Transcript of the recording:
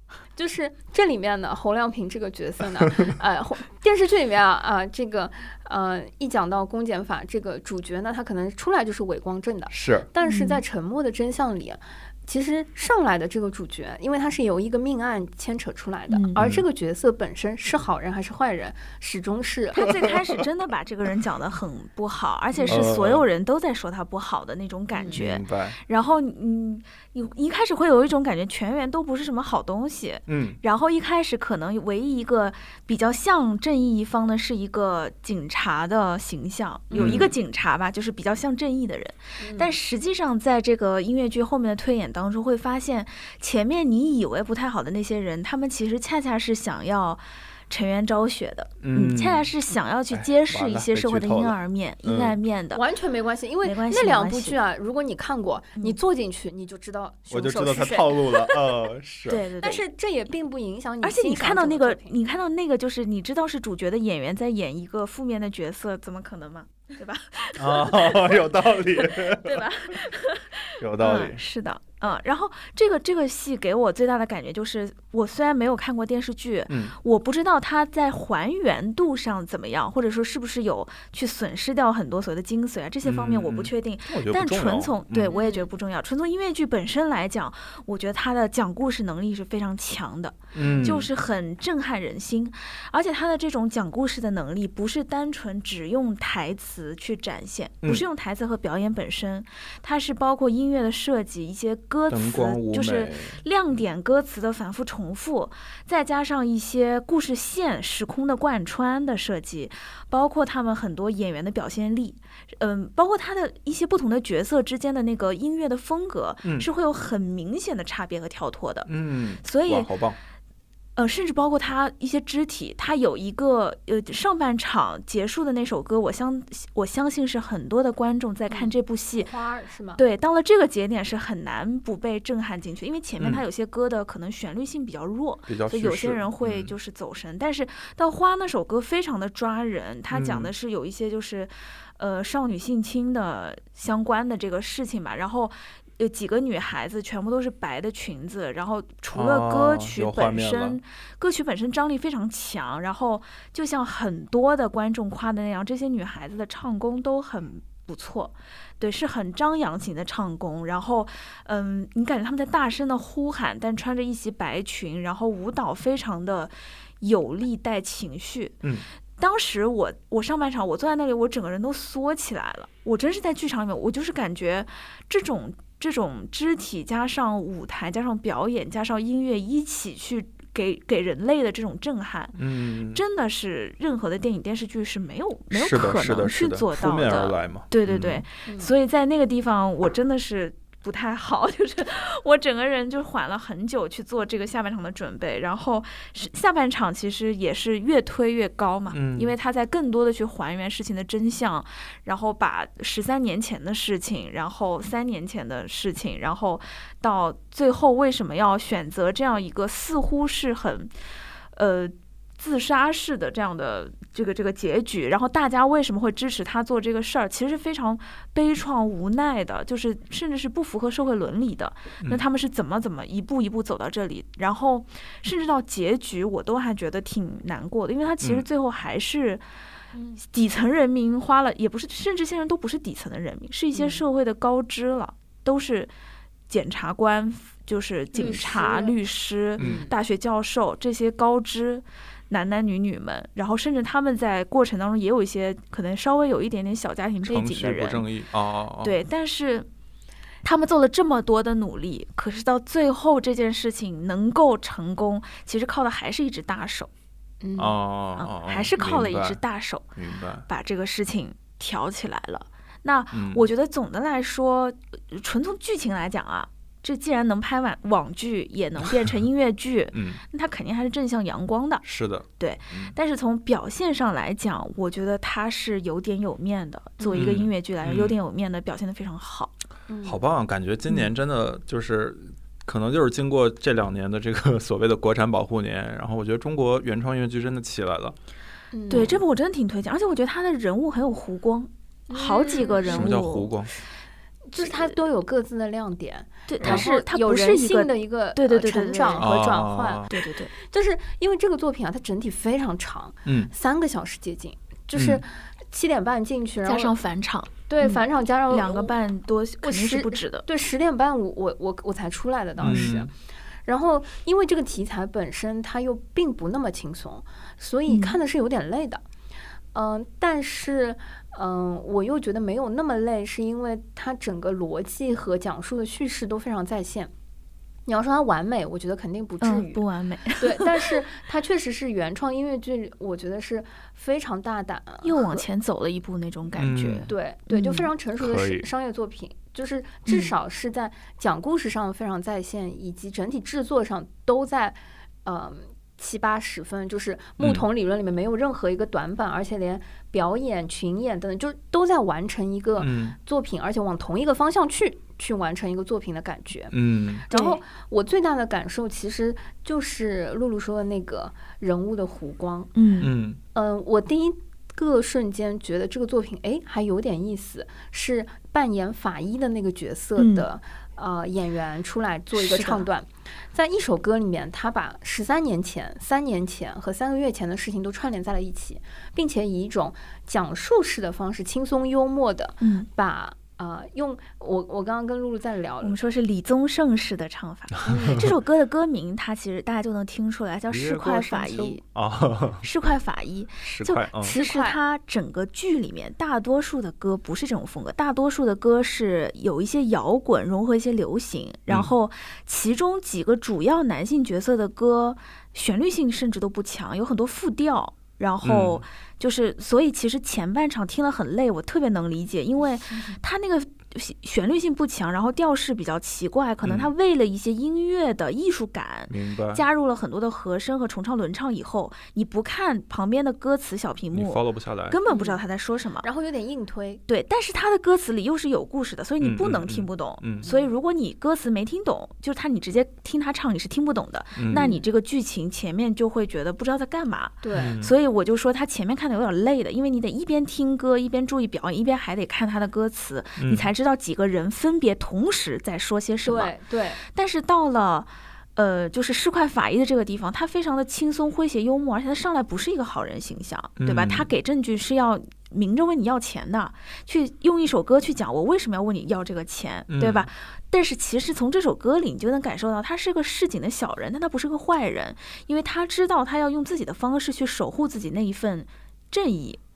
就是这里面呢，侯亮平这个角色呢， 呃，侯电视剧里面啊，啊、这个呃，一讲到公检法这个主角呢，他可能出来就是伪光正的，是但是在嗯《沉默的真相》里，其实上来的这个主角，因为他是由一个命案牵扯出来的，嗯而这个角色本身是好人还是坏人，始终是他最开始真的把这个人讲得很不好，而且是嗯所有人都在说他不好的那种感觉明。白，然后你你一开始会有一种感觉，全员都不是什么好东西。嗯，然后一开始可能唯一一个比较像正义一方的是一个警察的形象，有一个嗯警察吧，就是比较像正义的人。但是实际上，在这个音乐剧后面的推演当中，会发现前面你以为不太好的那些人，他们其实恰恰是想要沉冤昭雪的，嗯恰恰是想要去哎揭示完一了些被社会剧的透阴了暗面、嗯阴暗面的。完全没关系，因为没关系那两没关部系剧啊，如果你看过，你嗯坐进去你就知道我凶就知手道是他谁。套路了，呃，是， 对对对，但是这也并不影响你而且欣你赏看到这那作个，品你看到那个，就是你知道是主角的演员在演一个负面的角色，怎么可能嘛？对吧？啊，有道 理，对吧？有道理嗯，，是的，嗯。然后这个这个戏给我最大的感觉就是，我虽然没有看过电视剧，嗯，我不知道它在还原度上怎么样，或者说是不是有去损失掉很多所谓的精髓啊，这些方面嗯我不确定。我觉得但不重纯要从嗯对我也觉得不重要，纯从音乐剧本身来讲，我觉得它的讲故事能力是非常强的。嗯，就是很震撼人心，而且他的这种讲故事的能力，不是单纯只用台词去展现，不是嗯用台词和表演本身，它是包括音乐的设计、一些歌灯词光舞，就是美，亮点歌词的反复重复，再加上一些故事线、时空的贯穿的设计，包括他们很多演员的表现力，嗯，包括他的一些不同的角色之间的那个音乐的风格，嗯是会有很明显的差别和跳脱的。嗯，所以哇，好棒，呃，甚至包括他一些肢体，他有一个呃上半场结束的那首歌，我相我相信是很多的观众在看嗯这部戏。花儿是吗？对，到了这个节点是很难不被震撼进去，因为前面它嗯有些歌的可能旋律性比较弱，比较所以叙有些事人会嗯就是走神。但是到花那首歌非常的抓人，它讲的嗯是有一些就是，呃，少女性侵的相关的这个事情吧。然后有几个女孩子全部都是白的裙子，然后除了歌哦曲有画本面了身，歌曲本身张力非常强。然后就像很多的观众夸的那样，这些女孩子的唱功都很。不错，对，是很张扬型的唱功，然后嗯，你感觉他们在大声的呼喊，但穿着一袭白裙，然后舞蹈非常的有力带情绪。嗯，当时我我上半场我坐在那里，我整个人都缩起来了。我真是在剧场里面，我就是感觉这种这种肢体加上舞台加上表演加上音乐一起去给给人类的这种震撼。嗯，真的是任何的电影电视剧是没有没有是的可是的能是去的做扑到面而来嘛，对对对，嗯，嗯所以在那个地方，我真的是不太好， 就是我整个人就缓了很久去做这个下半场的准备，然后是下半场其实也是越推越高嘛，嗯因为他在更多的去还原事情的真相，然后把十三年前的事情，然后三年前的事情，然后到最后为什么要选择这样一个似乎是很，呃。自杀式的这样的这个这个结局，然后大家为什么会支持他做这个事儿，其实非常悲怆无奈的，就是甚至是不符合社会伦理的。那嗯他们是怎么怎么一步一步走到这里，然后甚至到结局，我都还觉得挺难过的，因为他其实嗯最后还是嗯底层人民花了，也不是，甚至现在都不是底层的人民，是一些嗯社会的高知了，都是检察官，就是警察、师律师、嗯大学教授这些高知男男女女们，然后甚至他们在过程当中也有一些可能稍微有一点点小家庭背程景的序不人，正义，哦哦哦，对，但是他们做了这么多的努力，可是到最后这件事情能够成功，其实靠的还是一只大手嗯哦，哦啊、哦，哦还是靠了一明白只大手明白，把这个事情挑起来了。那嗯，，我觉得总的来说，呃纯从剧情来讲啊。这既然能拍网网剧，也能变成音乐剧 嗯，那它肯定还是正向阳光的。是的，但是从表现上来讲，我觉得它是有点有面的。作为一个嗯音乐剧来说，嗯有点有面的表现的非常好。嗯好棒，啊感觉嗯今年真的就是。可能就是经过这两年的这个 所谓的国产保护年，然后我觉得中国原创音乐剧真的起来了。嗯对，这部我真的挺推荐，而且我觉得他的人物很有弧光，好几个嗯人什物。么叫湖光？就是它都有各自的亮点，嗯对，它然后是它有不是人一性个，的一个对对对对呃对成长和转换啊，对对对，就是因为这个作品啊，它整体非常长，嗯，三个小时接近，就是嗯七点半进去，然加后上返场，对嗯返场加上两个我半多肯定是十不止的，对，十点半我我我我才出来的当时。嗯然后，因为这个题材本身它又并不那么轻松，所以嗯看的是有点累的。嗯、但是，嗯、我又觉得没有那么累，是因为它整个逻辑和讲述的叙事都非常在线。你要说它完美，我觉得肯定不至嗯，于，不完美，对，但是它确实是原创音乐剧，我觉得是非常大胆， 又 往和前走了一步那种感觉嗯，对对，就非嗯常成熟的可商以商业作品，就是至嗯少是在讲故事上非常在线，以及整体制作上都在，呃。七八十分，就是木嗯桶理论里面没有任何一个短板，而且连表演、群演等等，就是都在完成一个嗯作品，而且往同一个方向去去完成一个作品的感觉。嗯然后对我最大的感受其实就是露露说的那个人物的弧光，嗯嗯嗯，我第一个瞬间觉得这个作品哎还有点意思，是扮演法医的那个角色嗯的、呃演员出来做一个是的唱段，在一首歌里面，他把十三年前、三年前和三个月前的事情都串联在了一起，并且以一种讲述式的方式，轻松幽默的嗯，把。呃，用我我刚刚跟露露在聊我，们说是李宗盛式的唱 法。这首歌的歌名，它其实大家就能听出来，叫《别是过块山法丘医》。 啊，是块法医，十就块，嗯其是实块它整个剧里面大多数的歌不是这种风格，大多数的歌是有一些摇滚融合一些流行，嗯然后其中几个主要男性角色的歌旋律性甚至都不强，有很多副调。然后嗯就是，所以其实前半场听了很累，我特别能理解，因为它那个旋旋律性不强，然后调式比较奇怪，可能嗯它为了一些音乐的艺术感，明白。加入了很多的和声和重唱轮唱以后，你不看旁边的歌词小屏你幕， follow 嗯不下来，根本不知道他在说什么。然后有点硬推，对，但是他的歌词里又是有故事的，所以你嗯不嗯能嗯听不懂。嗯所以如果你歌词没听懂，就是他你直接听他唱你是听不懂的，嗯那你这个剧情前面就会觉得不知道在干嘛。对，嗯所以我就说他前面看的有点累的，因为你得一边听歌一边注意表演，一边还得看他的歌词，嗯你才知道几个人分别同时在说些什么。对对，但是到了。呃，就是市侩法医的这个地方，他非常的轻松诙谐幽默，而且他上来不是一个好人形象，对吧？嗯他给证据是要明着问你要钱的，去用一首歌去讲我为什么要问你要这个钱，嗯对吧？但是其实从这首歌里，你就能感受到他是个市井的小人，但他不是个坏人，因为他知道他要用自己的方式去守护自己那一份正义，